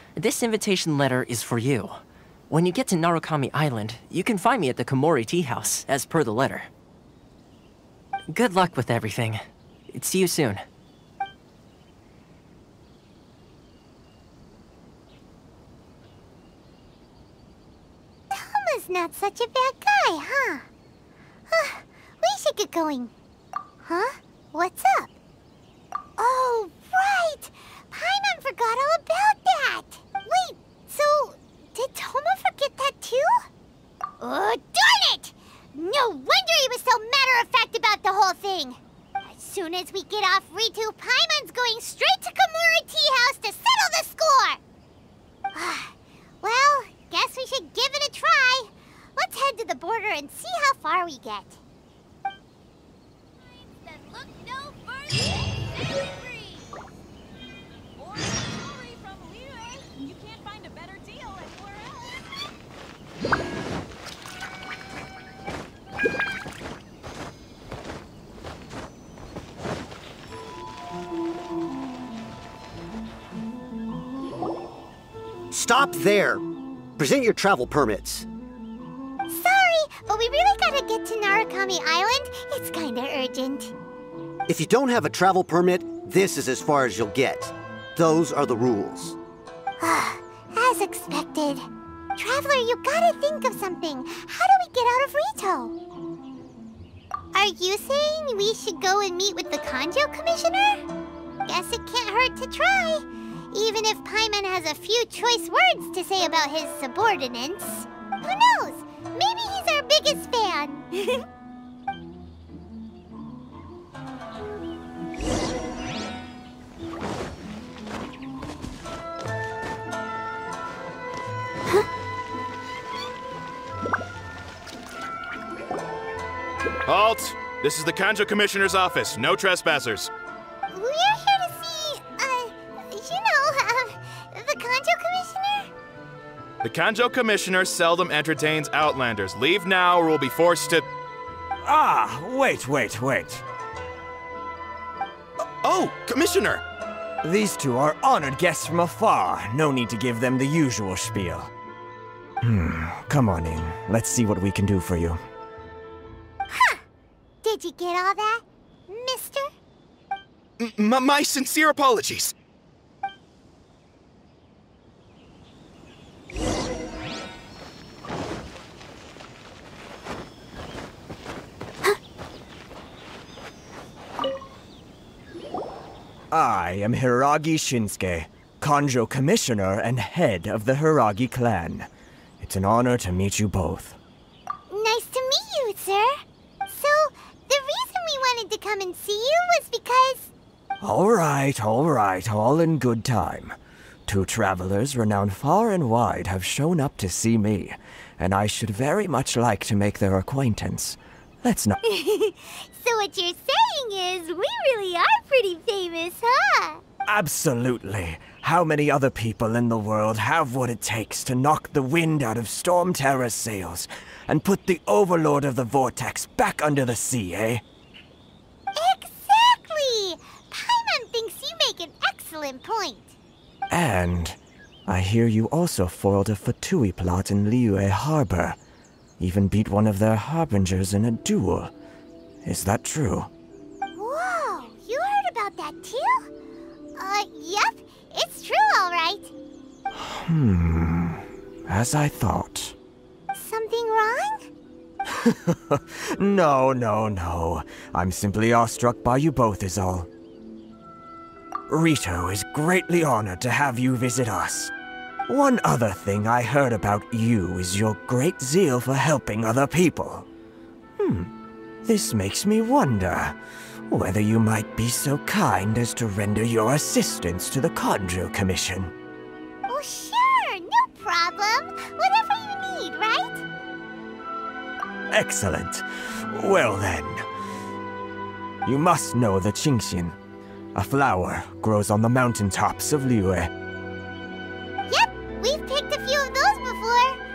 This invitation letter is for you. When you get to Narukami Island, you can find me at the Komore Tea House, as per the letter. Good luck with everything. See you soon. Thoma's not such a bad guy? Huh, get going. Huh? What's up? Oh, right! Paimon forgot all about that! Wait, so did Thoma forget that too? Oh, darn it! No wonder he was so matter-of-fact about the whole thing! As soon as we get off Rito, Paimon's going straight to Komore Tea House to settle the score! Ah, well, guess we should give it a try. Let's head to the border and see how far we get. Then look no further than Sally Free. Or jewelry from Liyue. You can't find a better deal anywhere else. Stop there! Present your travel permits. Sorry, but we really gotta get to Narukami Island. It's kinda urgent. If you don't have a travel permit, this is as far as you'll get. Those are the rules. As expected. Traveler, you gotta think of something. How do we get out of Rito? Are you saying we should go and meet with the Kanjo Commissioner? Guess it can't hurt to try. Even if Paimon has a few choice words to say about his subordinates. Who knows? Maybe he's our biggest fan. Halt! This is the Kanjo Commissioner's office. No trespassers. We're here to see, uh, you know, uh, the Kanjo Commissioner? The Kanjo Commissioner seldom entertains Outlanders. Leave now or we'll be forced to. Ah, wait, wait, wait. Oh, Commissioner! These two are honored guests from afar. No need to give them the usual spiel. Hmm, come on in. Let's see what we can do for you. Did you get all that, mister? M- my sincere apologies. I am Hiragi Shinsuke, Kanjo Commissioner and head of the Hiragi clan. It's an honor to meet you both. Nice to meet you, sir. So, the reason we wanted to come and see you was because... All right, all right, all in good time. Two travelers renowned far and wide have shown up to see me, and I should very much like to make their acquaintance. Let's not. So what you're saying is, we really are pretty famous, huh? Absolutely. How many other people in the world have what it takes to knock the wind out of Storm Terror's sails and put the Overlord of the Vortex back under the sea, eh? Exactly! Paimon thinks you make an excellent point. And I hear you also foiled a Fatui plot in Liyue Harbor. Even beat one of their harbingers in a duel. Is that true? Whoa, you heard about that too? Uh, yep, it's true, all right. Hmm, as I thought. Something wrong? No, no, no. I'm simply awestruck by you both, is all. Rito is greatly honored to have you visit us. One other thing I heard about you is your great zeal for helping other people. Hmm. This makes me wonder whether you might be so kind as to render your assistance to the Kanjo Commission. Oh, sure, no problem. Whatever you need, right? Excellent. Well then. You must know the Qingxin. A flower grows on the mountaintops of Liyue. Yep, we've picked a few of those before.